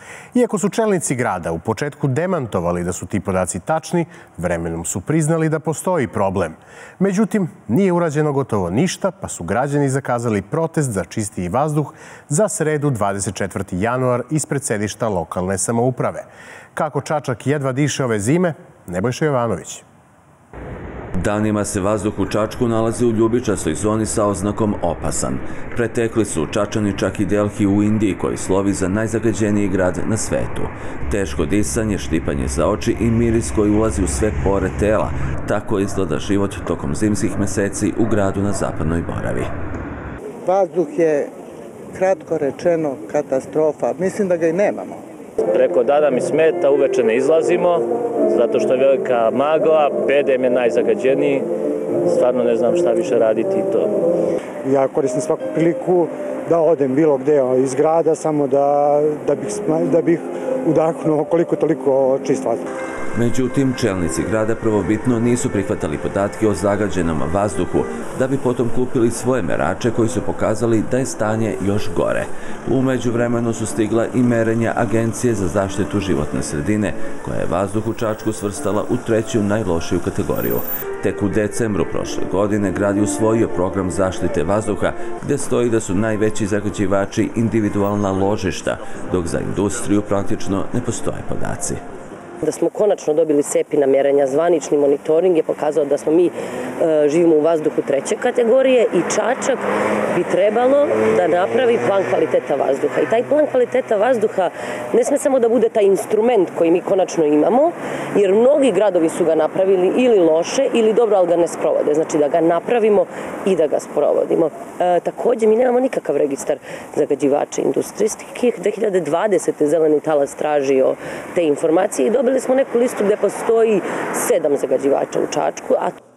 Iako su čelnici grada u početku demantovali da su ti podaci tačni, vremenom su priznali da postoji problem. Međutim, nije urađeno gotovo ništa, pa su građani zakazali protest za čistiji vazduh za sredu 24. januar ispred sedišta lokalne samouprave. Kako Čačak jedva diše ove zime, Nebojša Jovanović. Danima se vazduh u Čačku nalazi u ljubičastoj zoni sa oznakom opasan. Pretekli su Čačani čak i Delhi u Indiji koji slovi za najzagađeniji grad na svetu. Teško disanje, štipanje za oči i miris koji ulazi u sve pore tela. Tako izgleda život tokom zimskih meseci u gradu na zapadnoj Boravi. Vazduh je kratko rečeno katastrofa. Mislim da ga i nemamo. Preko dana mi smeta, uveče ne izlazimo, zato što je velika magla, bedem je najzagađeniji, stvarno ne znam šta više raditi i to. Ja koristim svaku priliku da odem bilo gde iz grada, samo da, da, bih, da bih udahnuo koliko toliko čist vazduh. Međutim, čelnici grada prvobitno nisu prihvatali podatke o zagađenom vazduhu, da bi potom kupili svoje merače koji su pokazali da je stanje još gore. Umeđu vremenu su stigla i merenja Agencije za zaštitu životne sredine, koja je vazduh u Čačku svrstala u treću najlošiju kategoriju. Tek u decembru prošle godine grad je usvojio program zaštite vazduha gde stoji da su najveći zagađivači individualna ložišta, dok za industriju praktično ne postoje podaci da smo konačno dobili SEPI na mjerenja. Zvanični monitoring je pokazao da smo mi e, živimo u vazduhu treće kategorije i Čačak bi trebalo da napravi plan kvaliteta vazduha. I taj plan kvaliteta vazduha ne sme samo da bude taj instrument koji mi konačno imamo, jer mnogi gradovi su ga napravili ili loše ili dobro, ali ga ne sprovode. Znači da ga napravimo i da ga sprovodimo. E, takođe, mi nemamo nikakav registar zagađivača industrijskih. 2020. zeleni talas tražio te informacije i dobili Dobili smo neku listu gde postoji sedam zagađivača u Čačku, a